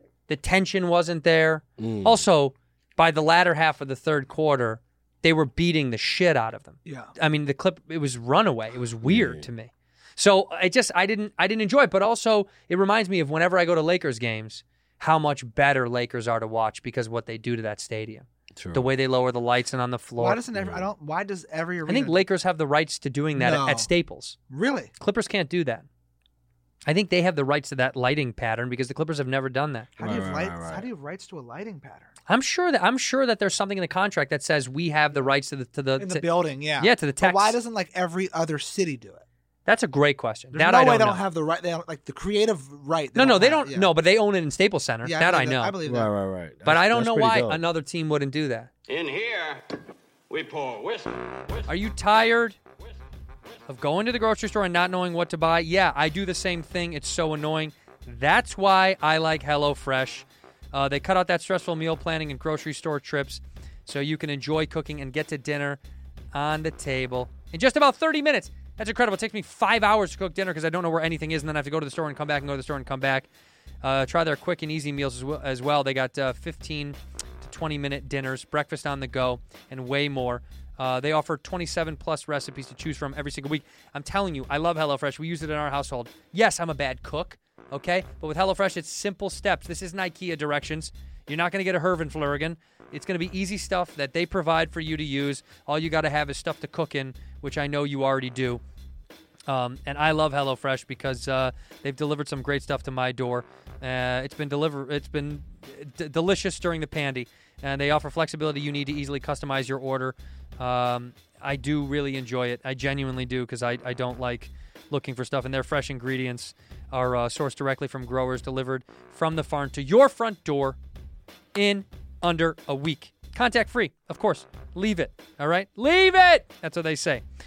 the tension wasn't there. Oh, Also, by the latter half of the third quarter, they were beating the shit out of them. yeah. I mean, the clip it was runaway. It was weird to me. So I just I didn't I didn't enjoy it. But also it reminds me of whenever I go to Lakers games, how much better Lakers are to watch because what they do to that stadium, True. the way they lower the lights and on the floor. Why doesn't every? I don't. Why does every arena? I think Lakers have the rights to doing that at- No. at Staples. really. Clippers can't do that. I think they have the rights to that lighting pattern because the Clippers have never done that. How do you Right, have right, lights? right, right. How do you have rights to a lighting pattern I'm sure that I'm sure that there's something in the contract that says we have the rights to the to the. in the to- building? Yeah, yeah, to the But why text. doesn't like every other city do it? that's a great question. There's that no I don't way know. they don't have the right. They don't like the creative right. no, no, they have, don't. yeah. No, but they own it in Staples Center. Yeah, that I believe know. I believe Right, that. right, right. But That's- I don't that's know pretty why dope. another team wouldn't do that. In here, we pour whiskey. whiskey. Are you tired of going to the grocery store and not knowing what to buy? Yeah, I do the same thing. It's so annoying. That's why I like HelloFresh. Uh, they cut out that stressful meal planning and grocery store trips so you can enjoy cooking and get to dinner on the table in just about 30 minutes. That's incredible. It takes me five hours to cook dinner because I don't know where anything is, and then I have to go to the store and come back and go to the store and come back. Uh, try their quick and easy meals as well. As well. They got uh, 15 to 20 minute dinners, breakfast on the go, and way more. Uh, they offer 27 plus recipes to choose from every single week. I'm telling you, I love HelloFresh. We use it in our household. Yes, I'm a bad cook, okay? But with HelloFresh, it's simple steps. This isn't IKEA directions. You're not going to get a Hervin Flurigan. It's going to be easy stuff that they provide for you to use. All you got to have is stuff to cook in, which I know you already do. Um, and I love HelloFresh because uh, they've delivered some great stuff to my door. Uh, it's been deliver, it's been d- delicious during the pandy, and they offer flexibility you need to easily customize your order. Um, I do really enjoy it. I genuinely do because I, I don't like looking for stuff, and their fresh ingredients are uh, sourced directly from growers, delivered from the farm to your front door in under a week. Contact free, of course. Leave it. All right, leave it. That's what they say.